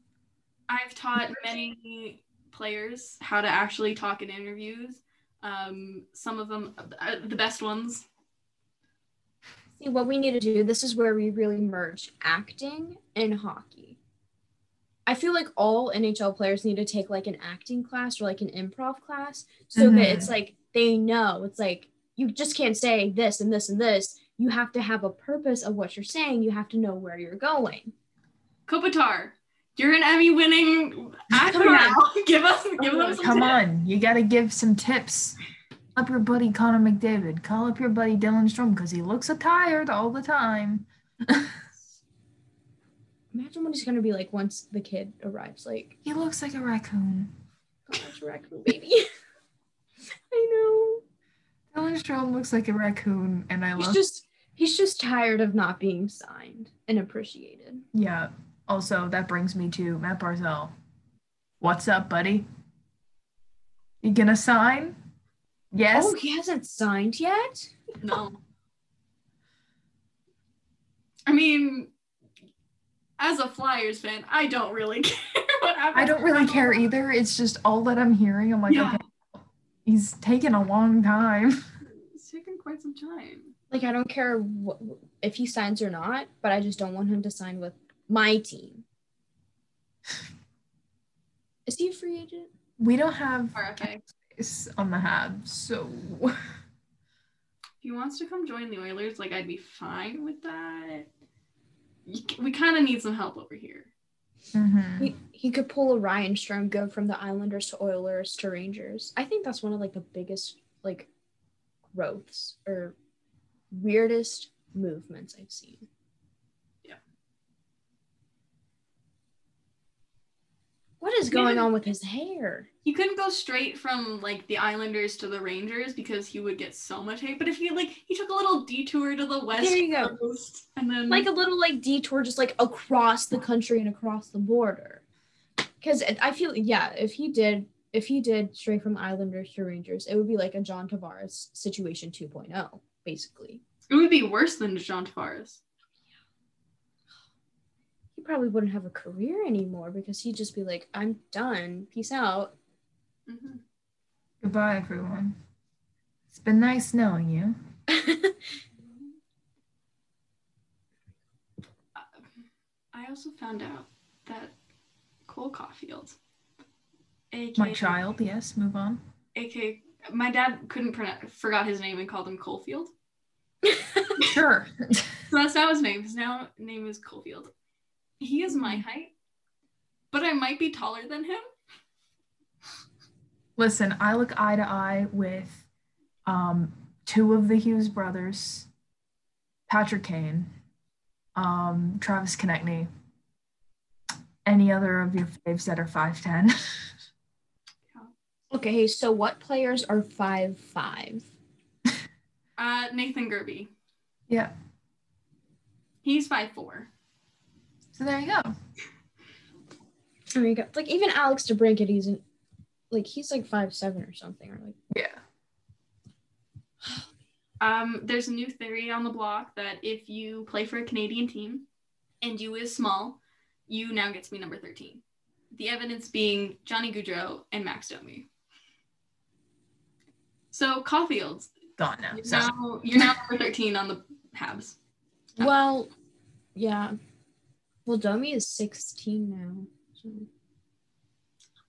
I've taught many players how to actually talk in interviews. Um, some of them, uh, the best ones. See what we need to do. This is where we really merge acting and hockey. I feel like all NHL players need to take like an acting class or like an improv class so that Mhm. it's like they know it's like you just can't say this and this and this. You have to have a purpose of what you're saying. You have to know where you're going. Kopitar, you're an Emmy-winning actor Come on. now. Give us, give them some Come tips. on. You got to give some tips. Call up your buddy Connor McDavid. Call up your buddy Dylan Strom because he looks so tired all the time. Imagine what he's gonna be like once the kid arrives. Like, He looks like a raccoon. oh, it's a raccoon baby. I know. Dylan Strom looks like a raccoon, and I He's love. just he's just tired of not being signed and appreciated. yeah. Also, that brings me to Matt Barzell. What's up, buddy? You gonna sign? Yes. Oh, he hasn't signed yet? No. I mean, as a Flyers fan, I don't really care what happens. I don't really care either. It's just all that I'm hearing. I'm like, Yeah. okay, he's taken a long time. It's taken quite some time. Like I don't care what, if he signs or not, but I just don't want him to sign with my team. Is he a free agent? We don't have RFA. space on the Habs, so if he wants to come join the Oilers, like I'd be fine with that. You c- We kind of need some help over here. Mhm. He, he could pull a Ryan Strom, go from the Islanders to Oilers to Rangers. I think that's one of like the biggest like growths or weirdest movements I've seen. Yeah. What is going on with his hair? He couldn't go straight from like the Islanders to the Rangers because he would get so much hate. But if he like he took a little detour to the west There you go. coast and then Like a little like detour just like across the country and across the border. Cause it- I feel yeah, if he did if he did straight from Islanders to Rangers, it would be like a John Tavares situation 2.0, basically. it would be worse than John Tavares. he probably wouldn't have a career anymore because he'd just be like, I'm done. Peace out. Mhm. goodbye, everyone. It's been nice knowing you. Uh, I also found out that Cole Caulfield, aka My child, yes, move on. aka my dad couldn't pronounce forgot his name and called him Colefield. Sure. So that's not his name. His now name is Cofield. He is my height, but I might be taller than him. Listen, I look eye to eye with um, two of the Hughes brothers, Patrick Kane, um, Travis Konechny. Any other of your faves that are 5'10? Okay, so what players are five five? Uh, Nathan Gerby. yeah. He's five four. So there you go. Oh my god! Like even Alex DeBrincat, he's in, like he's like five seven or something, or like Yeah. Um, there's a new theory on the block that if you play for a Canadian team and you is small, you now get to be number 13. The evidence being Johnny Goudreau and Max Domi. So Caulfield, Gone now. you're So now, you're now number 13 on the Habs. Yeah. well, yeah. Well, Domi is sixteen now. So.